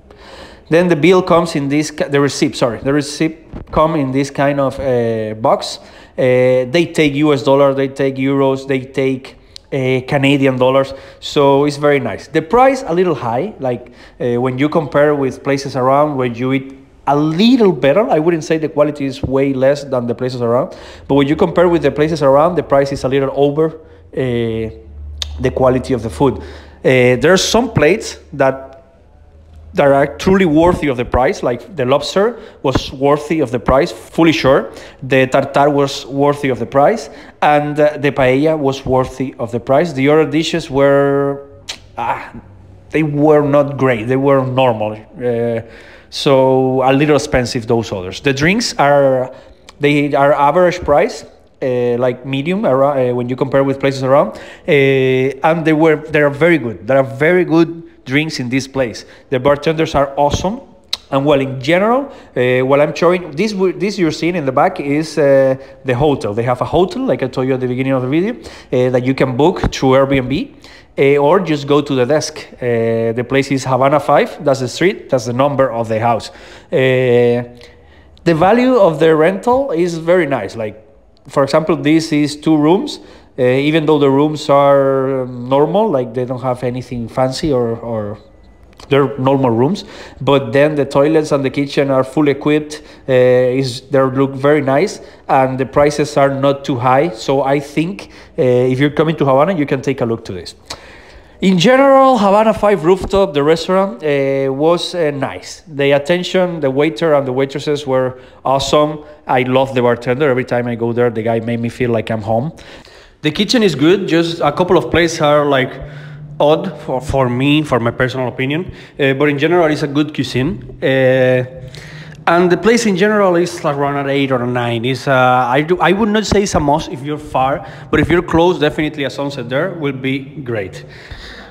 Then the bill comes in this, the receipt, sorry, the receipt come in this kind of uh, box. Uh, they take US dollar, they take euros, they take uh, Canadian dollars. So it's very nice. The price a little high, like uh, when you compare with places around where you eat a little better. I wouldn't say the quality is way less than the places around, but when you compare with the places around, the price is a little over uh, the quality of the food. Uh, there are some plates that that are truly worthy of the price. Like the lobster was worthy of the price, fully sure. The tartar was worthy of the price, and uh, the paella was worthy of the price. The other dishes were, ah, they were not great. They were normal. Uh, so a little expensive those others. The drinks are they are average price. Uh, like medium around, uh, when you compare with places around, uh, and they were they are very good. They are very good drinks in this place. The bartenders are awesome. And well, in general, uh, what I'm showing, this this you're seeing in the back is uh, the hotel. They have a hotel, like I told you at the beginning of the video, uh, that you can book through Airbnb. Uh, or just go to the desk. Uh, the place is Habana 5, that's the street, that's the number of the house. The value of the rental is very nice. Like, for example, this is two rooms. Uh, even though the rooms are normal, like they don't have anything fancy or, or they're normal rooms but then the toilets and the kitchen are fully equipped uh, is they look very nice and the prices are not too high. So i think uh, if you're coming to havana you can take a look to this in general habana 5 rooftop the restaurant uh, was uh, nice the attention the waiter and the waitresses were awesome i love the bartender every time i go there the guy made me feel like i'm home the kitchen is good. Just a couple of places are like odd for, for me, for my personal opinion. Uh, but in general, it's a good cuisine. Uh, and the place in general is like around an eight or a nine. It's uh, I do I would not say it's a must if you're far, but if you're close, definitely a sunset there will be great.